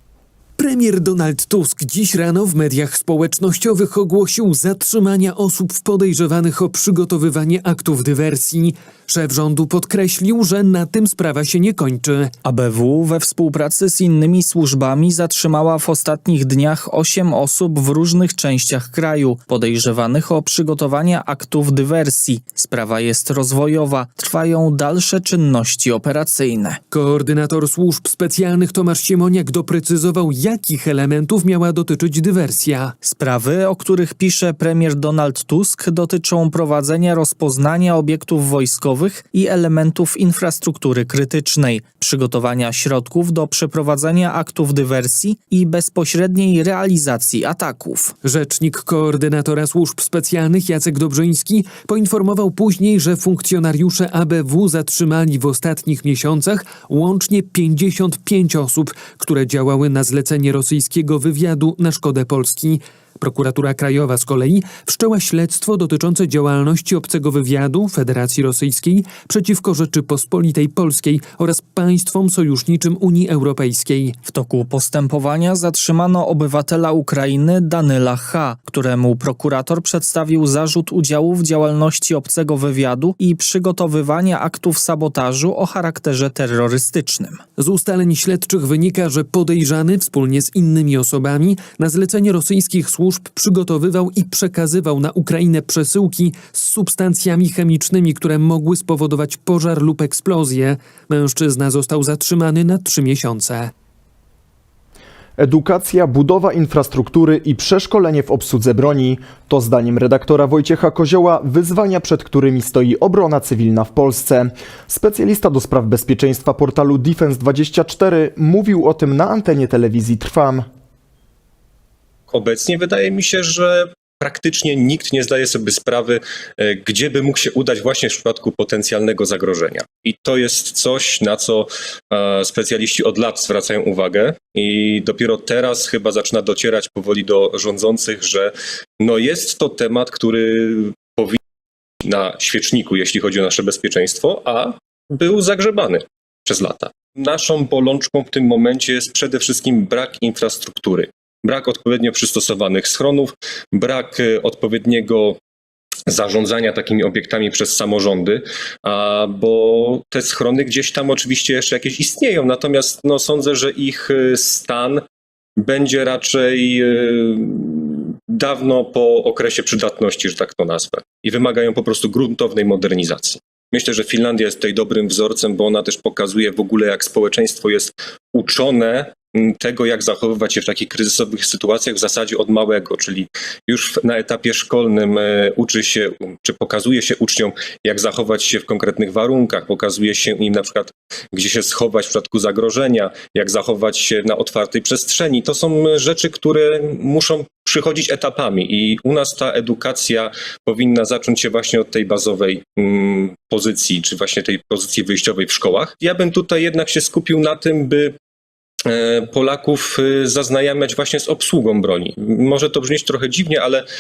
Premier Donald Tusk dziś rano w mediach społecznościowych ogłosił zatrzymania osób podejrzewanych o przygotowywanie aktów dywersji. Szef rządu podkreślił, że na tym sprawa się nie kończy. ABW we współpracy z innymi służbami zatrzymała w ostatnich dniach osiem osób w różnych częściach kraju, podejrzewanych o przygotowanie aktów dywersji. Sprawa jest rozwojowa, trwają dalsze czynności operacyjne. Koordynator służb specjalnych Tomasz Siemoniak doprecyzował, jakich elementów miała dotyczyć dywersja. Sprawy, o których pisze premier Donald Tusk, dotyczą prowadzenia rozpoznania obiektów wojskowych i elementów infrastruktury krytycznej, przygotowania środków do przeprowadzenia aktów dywersji i bezpośredniej realizacji ataków. Rzecznik koordynatora służb specjalnych Jacek Dobrzyński poinformował później, że funkcjonariusze ABW zatrzymali w ostatnich miesiącach łącznie 55 osób, które działały na zlecenie rosyjskiego wywiadu na szkodę Polski. Prokuratura Krajowa z kolei wszczęła śledztwo dotyczące działalności obcego wywiadu Federacji Rosyjskiej przeciwko Rzeczypospolitej Polskiej oraz państwom sojuszniczym Unii Europejskiej. W toku postępowania zatrzymano obywatela Ukrainy Danyla H., któremu prokurator przedstawił zarzut udziału w działalności obcego wywiadu i przygotowywania aktów sabotażu o charakterze terrorystycznym. Z ustaleń śledczych wynika, że podejrzany wspólnie z innymi osobami na zlecenie rosyjskich służb przygotowywał i przekazywał na Ukrainę przesyłki z substancjami chemicznymi, które mogły spowodować pożar lub eksplozję. Mężczyzna został zatrzymany na trzy miesiące. Edukacja, budowa infrastruktury i przeszkolenie w obsłudze broni to zdaniem redaktora Wojciecha Kozioła wyzwania, przed którymi stoi obrona cywilna w Polsce. Specjalista do spraw bezpieczeństwa portalu Defense24 mówił o tym na antenie telewizji Trwam. Obecnie wydaje mi się, że praktycznie nikt nie zdaje sobie sprawy, e, gdzie by mógł się udać właśnie w przypadku potencjalnego zagrożenia. I to jest coś, na co e, specjaliści od lat zwracają uwagę i dopiero teraz chyba zaczyna docierać powoli do rządzących, że no jest to temat, który powinien na świeczniku, jeśli chodzi o nasze bezpieczeństwo, a był zagrzebany przez lata. Naszą bolączką w tym momencie jest przede wszystkim brak infrastruktury brak odpowiednio przystosowanych schronów, brak e, odpowiedniego zarządzania takimi obiektami przez samorządy, a, bo te schrony gdzieś tam oczywiście jeszcze jakieś istnieją, natomiast no, sądzę, że ich e, stan będzie raczej e, dawno po okresie przydatności, że tak to nazwę, i wymagają po prostu gruntownej modernizacji. Myślę, że Finlandia jest tutaj dobrym wzorcem, bo ona też pokazuje w ogóle, jak społeczeństwo jest uczone tego, jak zachowywać się w takich kryzysowych sytuacjach w zasadzie od małego, czyli już na etapie szkolnym e, uczy się, czy pokazuje się uczniom, jak zachować się w konkretnych warunkach, pokazuje się im na przykład, gdzie się schować w przypadku zagrożenia, jak zachować się na otwartej przestrzeni. To są rzeczy, które muszą przychodzić etapami i u nas ta edukacja powinna zacząć się właśnie od tej bazowej pozycji, czy właśnie tej pozycji wyjściowej w szkołach. Ja bym tutaj jednak się skupił na tym, by Polaków e, zaznajamiać właśnie z obsługą broni. Może to brzmieć trochę dziwnie, ale